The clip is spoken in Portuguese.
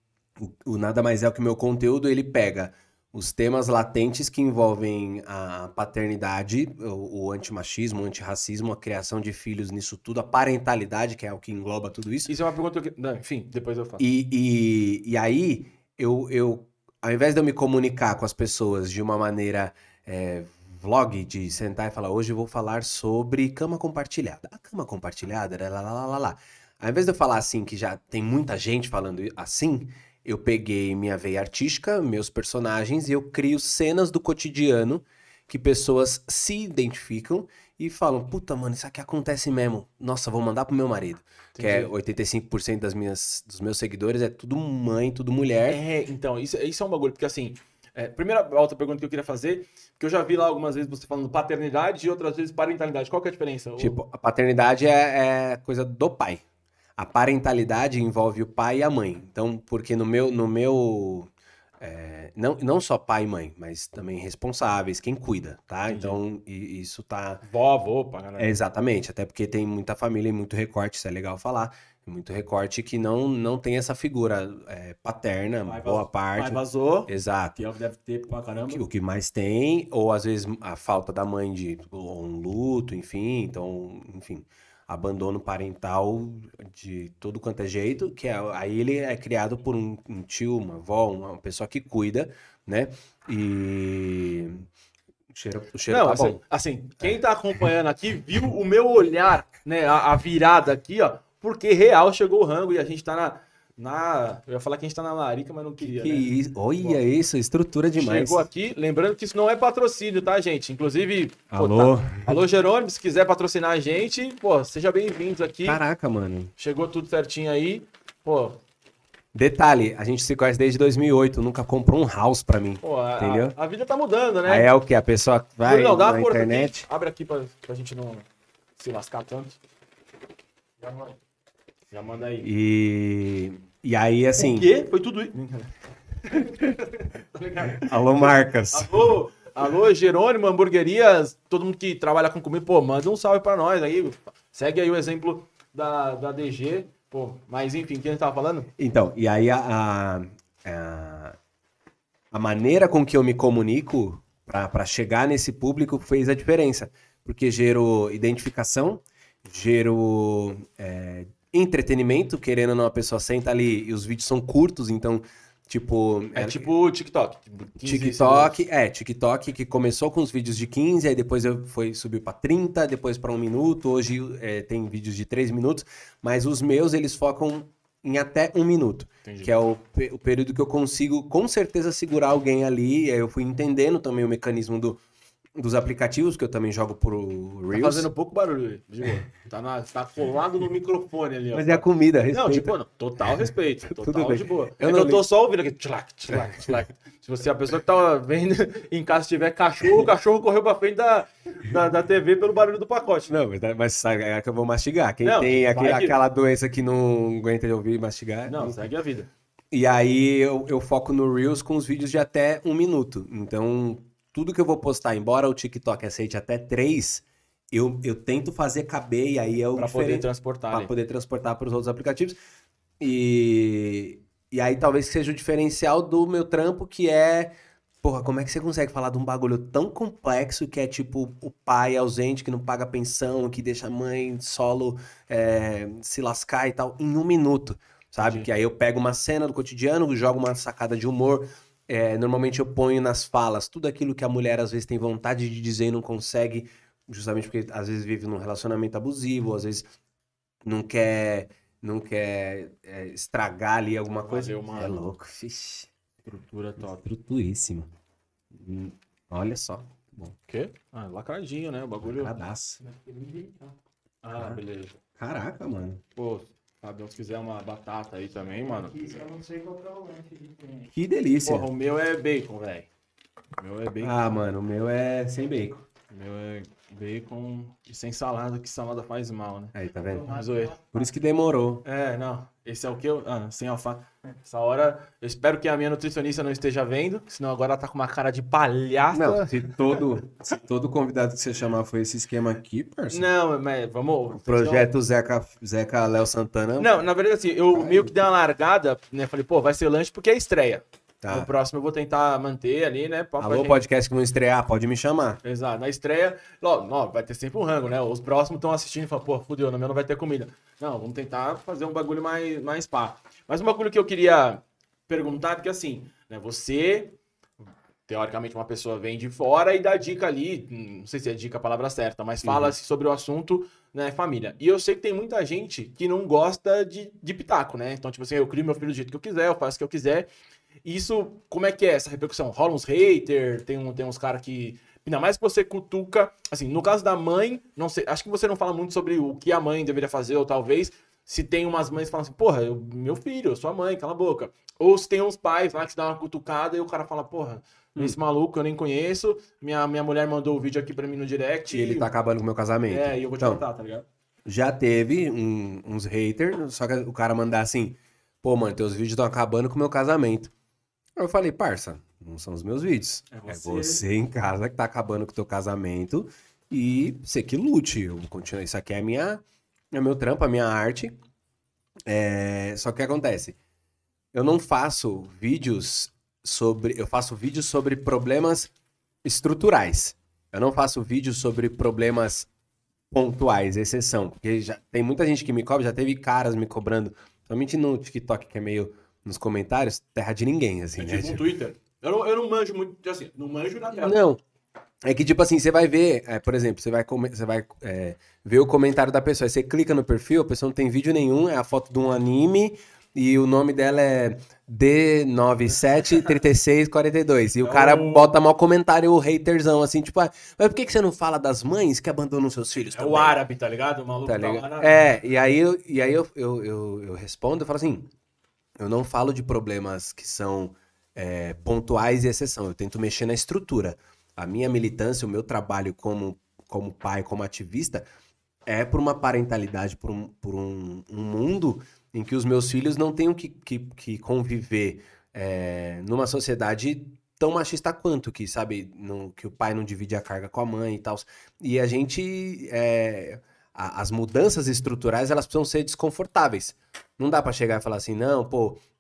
o, o nada mais é que o meu conteúdo ele pega os temas latentes que envolvem a paternidade, o, o antimachismo, o antirracismo, a criação de filhos nisso tudo, a parentalidade, que é o que engloba tudo isso. Isso é uma pergunta que. Não, enfim, depois eu falo. E, e, e aí, eu, eu, ao invés de eu me comunicar com as pessoas de uma maneira é, vlog, de sentar e falar, hoje eu vou falar sobre cama compartilhada. A cama compartilhada, lá, lá, lá, lá, lá. Ao invés de eu falar assim, que já tem muita gente falando assim, eu peguei minha veia artística, meus personagens, e eu crio cenas do cotidiano que pessoas se identificam e falam, puta, mano, isso aqui acontece mesmo. Nossa, vou mandar pro meu marido. Que é Entendi. 85% das minhas, dos meus seguidores é tudo mãe, tudo mulher. É, então, isso, isso é um bagulho, porque assim, é, primeira outra pergunta que eu queria fazer, que eu já vi lá algumas vezes você falando paternidade e outras vezes parentalidade. Qual que é a diferença? Tipo, a paternidade é, é coisa do pai. A parentalidade envolve o pai e a mãe. Então, porque no meu, no meu é, não, não só pai e mãe, mas também responsáveis, quem cuida, tá? Entendi. Então, i- isso tá Vó, avô. É, exatamente, até porque tem muita família e muito recorte, isso é legal falar. Muito recorte que não, não tem essa figura é, paterna, Pai boa vazou- parte. Pai vazou, Exato. que deve ter pra caramba. O que- O que mais tem, ou às vezes a falta da mãe de ou um luto, enfim, então, enfim, abandono parental de todo quanto é jeito, que é, aí ele é criado por um, um tio, uma avó, uma pessoa que cuida, né? E o cheiro, o cheiro Não, tá assim, bom. assim, quem tá acompanhando aqui viu o meu olhar, né, a, a virada aqui, ó, porque real chegou o rango e a gente tá na, na, eu ia falar que a gente tá na larica, mas não queria, Que né? isso, olha isso, estrutura demais. Chegou aqui, lembrando que isso não é patrocínio, tá, gente? Inclusive, pô, Alô? tá- alô Jerônimo, se quiser patrocinar a gente, pô, seja bem-vindos aqui. Caraca, mano. Chegou tudo certinho aí. Pô, Detalhe, a gente se conhece desde 2008, nunca comprou um house pra mim. pô a, Entendeu? a- vida tá mudando, né? Aí é o que? A pessoa vai não, dá na internet... aqui. Abre aqui pra, pra gente não se lascar tanto. Já manda, já manda aí. E, e aí, assim... O quê? Foi tudo isso. Alô, marcas. alô, alô, Jerônimo, hamburguerias, todo mundo que trabalha com comida, pô, manda um salve pra nós aí. Segue aí o exemplo da, da DG. Pô, mas enfim, o que a gente tava falando? Então, e aí a, a, a, a maneira com que eu me comunico para chegar nesse público fez a diferença. Porque gerou identificação, gerou é, entretenimento, querendo ou não, a pessoa senta ali e os vídeos são curtos, então, tipo. É tipo o TikTok. tipo, 15 TikTok, segundos. é, TikTok que começou com os vídeos de 15, aí depois eu foi subiu para 30, depois para um minuto, hoje é, tem vídeos de 3 minutos, mas os meus eles focam em até um minuto, Entendi. que é o, o período que eu consigo com certeza segurar alguém ali, e aí eu fui entendendo também o mecanismo do, dos aplicativos, que eu também jogo pro Tá Reels. fazendo pouco barulho, boa. Tá, na, tá colado no microfone ali, ó. Mas é a comida, Não, respeita. tipo, não, total respeito. Tudo Total bem. de boa. Eu é não eu tô só ouvindo aqui. Tlac, tlac, tlac. Se você, a pessoa que tava vendo em casa tiver cachorro, o cachorro correu pra frente da, da, da TV pelo barulho do pacote. Não, mas, mas sabe, é que eu vou mastigar. Quem Não, tem aquele- que- aquela doença que não aguenta de ouvir e mastigar. Não, segue a vida. E aí eu, eu foco no Reels com os vídeos de até um minuto. Então, tudo que eu vou postar, embora o TikTok aceite até três, eu, eu tento fazer caber e aí é o Pra poder transportar para ali. poder transportar para os outros aplicativos. E, e aí talvez seja o diferencial do meu trampo, que é. Porra, como é que você consegue falar de um bagulho tão complexo que é tipo o pai ausente que não paga pensão, que deixa a mãe solo é, se lascar e tal, em um minuto, sabe? Que aí eu pego uma cena do cotidiano, jogo uma sacada de humor. É, normalmente eu ponho nas falas tudo aquilo que a mulher às vezes tem vontade de dizer e não consegue, justamente porque às vezes vive num relacionamento abusivo, às vezes não quer não quer é, estragar ali alguma coisa. Uma- É louco, fixe. Estrutura top. Estruturíssimo. Hum, Olha só. Bom, O quê? Ah, lacradinho, né? O bagulho. lacradaço. Ah, beleza. Caraca, mano. Pô, Fabião, se quiser uma batata aí também, mano. Eu não sei qual que é o lanche diferente. Que delícia. Porra, o meu é bacon, velho. O meu é bacon. Ah, mano, o meu é sem bacon. O meu é bacon e sem salada, que salada faz mal, né? Aí, tá vendo? Mas oi. Por isso que demorou. É, não. Esse é o que eu. Ah, sem alface. Essa hora, eu espero que a minha nutricionista não esteja vendo, senão agora ela tá com uma cara de palhaça. Não, se todo, se todo convidado que você chamar foi esse esquema aqui, parceiro. Não, mas vamos. Projeto Zeca, Zeca Léo Santana. Não, na verdade, assim, eu meio que dei uma largada, né? Falei, pô, vai ser lanche porque é estreia. Tá. No próximo eu vou tentar manter ali, né? pra- Alô, podcast que vão estrear, pode me chamar. Exato. Na estreia, logo, ó, vai ter sempre um rango, né? Os próximos estão assistindo e falam, pô, fudeu, no meu não vai ter comida. Não, vamos tentar fazer um bagulho mais, mais pá. Mas um bagulho que eu queria perguntar, porque assim, né, você, teoricamente, uma pessoa vem de fora e dá dica ali, não sei se é dica a palavra certa, mas fala assim, sobre o assunto, né, família. E eu sei que tem muita gente que não gosta de, de pitaco, né? Então, tipo assim, eu crio meu filho do jeito que eu quiser, eu faço o que eu quiser. Isso, como é que é essa repercussão? Rola uns haters, tem, um, tem uns caras que. Ainda mais que você cutuca. Assim, no caso da mãe, não sei. Acho que você não fala muito sobre o que a mãe deveria fazer, ou talvez. Se tem umas mães que falam assim, porra, eu- meu filho, eu sou a mãe, cala a boca. Ou se tem uns pais lá que dão uma cutucada e o cara fala, porra, esse maluco eu nem conheço, minha, minha mulher mandou o vídeo aqui pra mim no direct. E ele tá acabando com o meu casamento. É, e eu vou te Então, contar, tá ligado? Já teve um- uns haters, só que o cara mandar assim, pô, mano, teus vídeos estão acabando com o meu casamento. Aí eu falei, parça, não são os meus vídeos. É É você. você, em casa que tá acabando com o teu casamento e você que lute. Eu vou continuar. Isso aqui é minha, é meu trampo, a minha arte. É, Só que acontece? Eu não faço vídeos sobre. Eu faço vídeos sobre problemas estruturais. Eu não faço vídeos sobre problemas pontuais, exceção. Porque já tem muita gente que me cobra, já teve caras me cobrando, somente no TikTok, que é meio nos comentários, terra de ninguém, assim, É né? tipo um Twitter. Eu não, eu não manjo muito, assim, não manjo na tela. Não. É que, tipo assim, você vai ver, é, por exemplo, você vai, você vai é, ver o comentário da pessoa, aí você clica no perfil, a pessoa não tem vídeo nenhum, é a foto de um anime e o nome dela é D973642. E o cara o- bota mal comentário, o haterzão, assim, tipo, ah, mas por que, que você não fala das mães que abandonam seus filhos? É o também?" árabe, tá ligado? O maluco Tá tá ligado? árabe. É, e aí, e aí eu, eu, eu, eu respondo, eu falo assim, eu não falo de problemas que são é, pontuais e exceção, eu tento mexer na estrutura. A minha militância, o meu trabalho como, como pai, como ativista, é por uma parentalidade, por um, por um, um mundo em que os meus filhos não tenham que, que, que conviver é, numa sociedade tão machista quanto, que, sabe, que o pai não divide a carga com a mãe e tal. E a gente... é, a- as mudanças estruturais, elas precisam ser desconfortáveis. Não dá pra chegar e falar assim, não, pô,